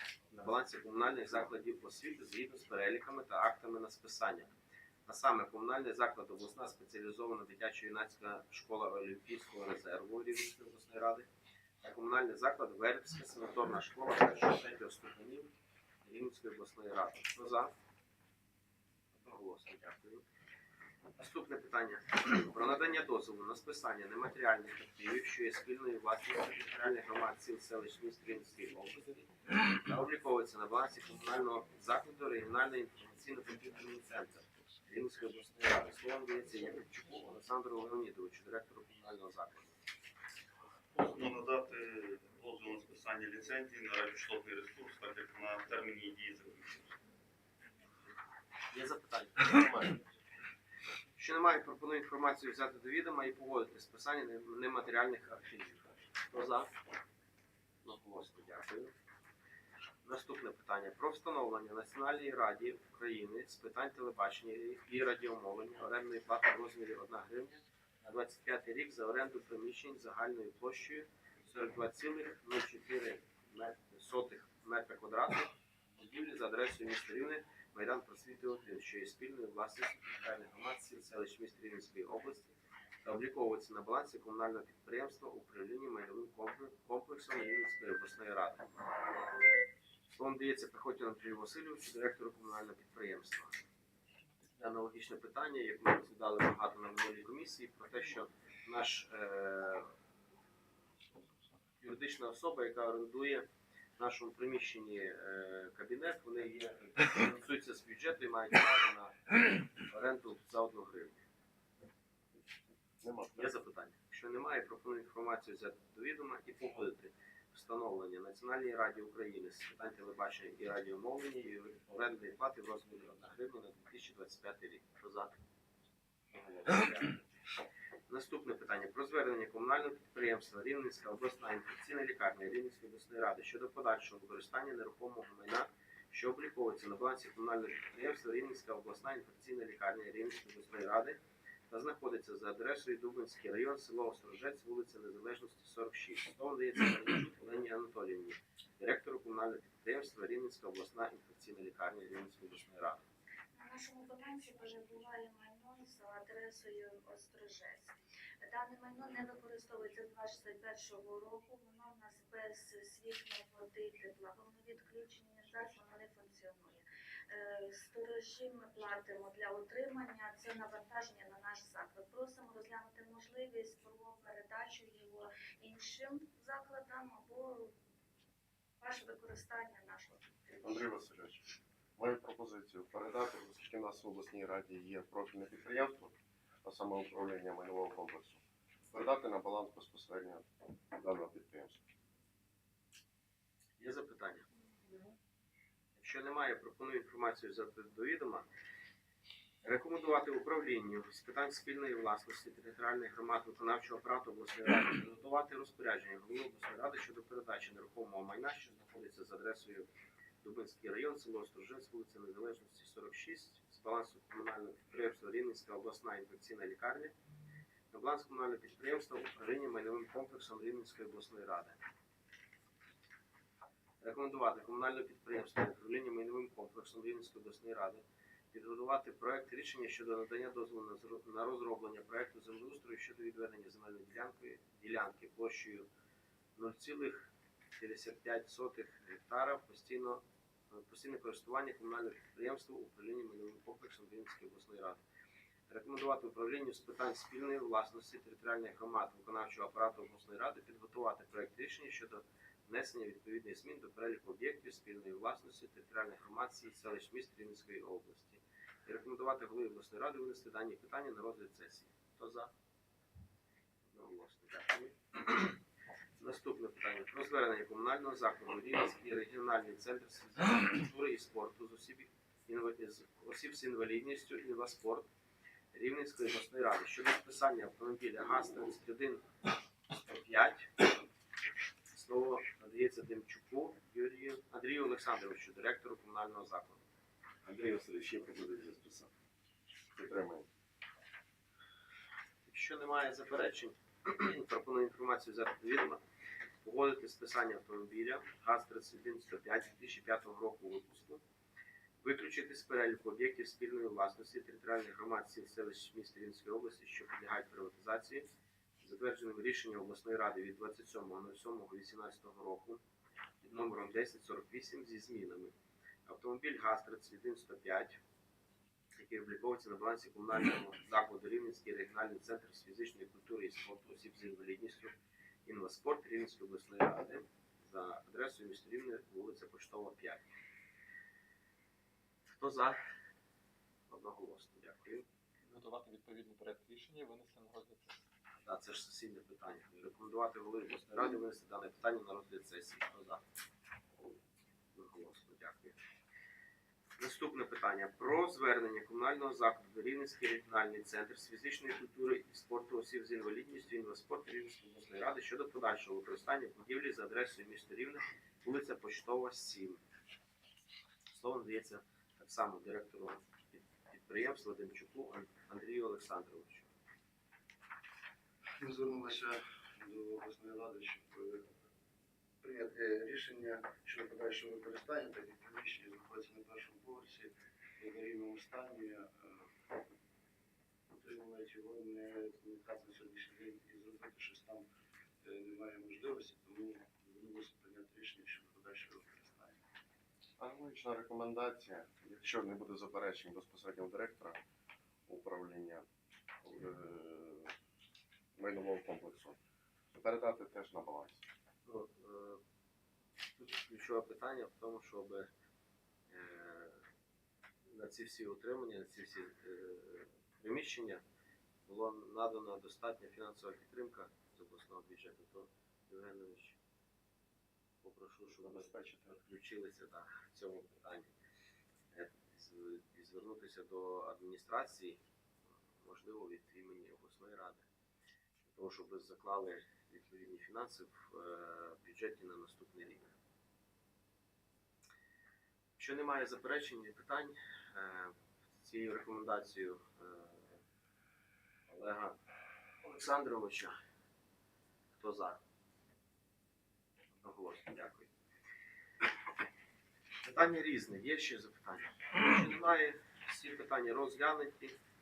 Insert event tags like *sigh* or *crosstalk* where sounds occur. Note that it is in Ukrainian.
на балансі комунальних закладів освіти згідно з переліками та актами на списання. А саме комунальний заклад обласна спеціалізована дитячо-юнацька школа Олімпійського резерву Рівненської обласної ради та комунальний заклад Вербська санаторна школа першого третього ступенів Рівненської обласної ради. Хто за? Одноголосно, дякую. Наступне питання *clears throat* про надання дозволу на списання нематеріальних активів, що є спільною власністю територіальних громад сіл селищ міст Рівненської області та обліковується на балансі комунального закладу регіональний інформаційно-комп'ютерний центр Рівненської обласної ради. Слово надається Якубчуку Олександру Леонідовичу, директору комунального закладу. Можна надати дозвіл на списання ліцензії на радіочастотний ресурс, так як на терміні дії закінчився. Є запитання? Немає. Що немає, пропоную інформацію взяти до відома і погодити списання не- нематеріальних активів. Хто за? Одноголосно, дякую. Наступне питання про встановлення Національній раді України з питань телебачення і радіомовлення орендної плати в розмірі 1 гривня на 25 рік за оренду приміщень загальною площею 42,04 метра квадратних будівлі за адресою міста Рівне Майдан просвіти 1, що є спільною власністю територіальних громад сіл селищ міст Рівненської області та обліковується на балансі комунального підприємства управління майновим комплексом Рівненської обласної ради. Словом дається Приходько Андрію Васильовичу, директору комунального підприємства. Аналогічне питання, як ми розглядали багато на минулій комісії, про те, що наш е, юридична особа, яка орендує в нашому приміщенні е, кабінет, вони є фінансуються з бюджету і мають право на оренду за одну гривню. Нема. Є запитання? Якщо немає, пропоную інформацію взяти до відома і погодити встановлення Національній раді України з питань телебачення і радіомовлення і орендної плати в розмірі 1 гривня на 2025 рік. Хто за? Наступне питання про звернення комунального підприємства Рівненська обласна інфекційна лікарня Рівненської обласної ради щодо подальшого використання нерухомого майна, що обліковується на балансі комунального підприємства Рівненська обласна інфекційна лікарня Рівненської обласної ради та знаходиться за адресою Дубинський район, село Острожець, вулиця Незалежності, 46. Слово дається Олені Анатоліївні, директору комунального підприємства Рівненська обласна інфекційна лікарня Рівненської обласної ради. На нашому балансі перебуває майно за адресою Острожець. Дане майно не використовується з 21 року. Воно в нас без світла, води, тепла. Воно відключення зараз воно не функціонує. Е, Сторожі ми платимо для утримання. Це навантаження на наш заклад. Просимо розглянути можливість про передачу його іншим закладам або ваше використання нашого Андрій. Васильович, маю пропозицію передати, оскільки в нас в обласній раді є профільне підприємство, а саме управління майнового комплексу, передати на баланс безпосередньо даного підприємства. Є запитання? Якщо немає, пропоную інформацію взяти до відома. Рекомендувати управлінню з питань спільної власності територіальних громад виконавчого апарату обласної ради *clears throat* підготувати розпорядження голови обласної ради щодо передачі нерухомого майна, що знаходиться за адресою Дубинський район, село Острожець, вулиця Незалежності, 46, з балансу комунального підприємства Рівненська обласна інфекційна лікарня на баланс комунального підприємства управління майновим комплексом Рівненської обласної ради. Рекомендувати комунальне підприємство управління майновим комплексом Рівненської обласної ради підготувати проект рішення щодо надання дозволу на розроблення проекту землеустрою щодо відведення земельної ділянки, ділянки площею 0,55 гектара постійно постійне користування комунального підприємства управління майновим комплексом Рівненської обласної ради. Рекомендувати управлінню з питань спільної власності територіальних громад виконавчого апарату обласної ради підготувати проект рішення щодо внесення відповідних змін до переліку об'єктів спільної власності територіальних громад сіл, селищ міст Рівненської області. І рекомендувати голові обласної ради винести дані питання на розгляд сесії. Хто за? Одноголосно. Дякую. *coughs* Наступне питання про звернення комунального закладу Рівненський регіональний центр культури і спорту з осіб, з осіб з інвалідністю інваспорт Рівненської обласної ради щодо списання автомобіля ГАЗ-31 105 Слово надається Демчуку Юрію Андрію Олександровичу, директору комунального закладу. Андрій Васильович, є пропозиція списати. Підтримуємо. Якщо немає заперечень, *clears throat* пропоную інформацію взяти до відома, погодити списання автомобіля ГАЗ-3105 2005 року випуску, виключити з переліку об'єктів спільної власності територіальних громад сіл селищ міст Рівненської області, що підлягають приватизації, затвердженим рішенням обласної ради від 27.07.18 року під номером 1048 зі змінами. Автомобіль ГАЗ-3105 який обліковується на балансі комунального закладу Рівненський регіональний центр з фізичної культури і спорту осіб з інвалідністю Інваспорт Рівненської обласної ради за адресою міста Рівне, вулиця Поштова 5. Хто за? Одноголосно, дякую. Підготувати відповідний проект рішення і винести на розгляд. Да, це ж сесійне питання. Рекомендувати голові обласної ради винести дане питання на розгляд сесії. Хто за? Одноголосно, дякую. Наступне питання про звернення комунального закладу Рівненський регіональний центр з фізичної культури і спорту осіб з інвалідністю інваспорт Рівненської обласної ради щодо подальшого використання будівлі за адресою міста Рівне, вулиця Поштова 7. Слово надається так само директору підприємства Демчуку Андрію Олександровичу. Ми звернулися до обласної ради, щоб е, прийняти рішення щодо подальшого використання, так як приміщення знаходиться на першому поверсі в аварійному стані. е, його не на сьогоднішній день і зробити щось там е, немає можливості, тому звернулися прийняти рішення щодо подальшого використання. Аналогічна рекомендація, якщо не буде заперечень безпосередньо директора управління е, майнового комплексу, передати теж на баланс. Ну, е, Тут ключове питання в тому, щоб е, на ці всі утримання, на ці всі е, приміщення було надана достатня фінансова підтримка з обласного бюджету, то Євгенович попрошу, щоб ви включилися да, в цьому питанні. І звернутися до адміністрації, можливо, від імені обласної ради, того, щоб ви заклали відповідні фінанси в е, бюджеті на наступний рік. Якщо немає заперечень і питань, е, цією рекомендацією е, Олега Олександровича, хто за? Одноголосно, дякую. Питання різне. Є ще запитання? Якщо немає, всі питання розглянуті.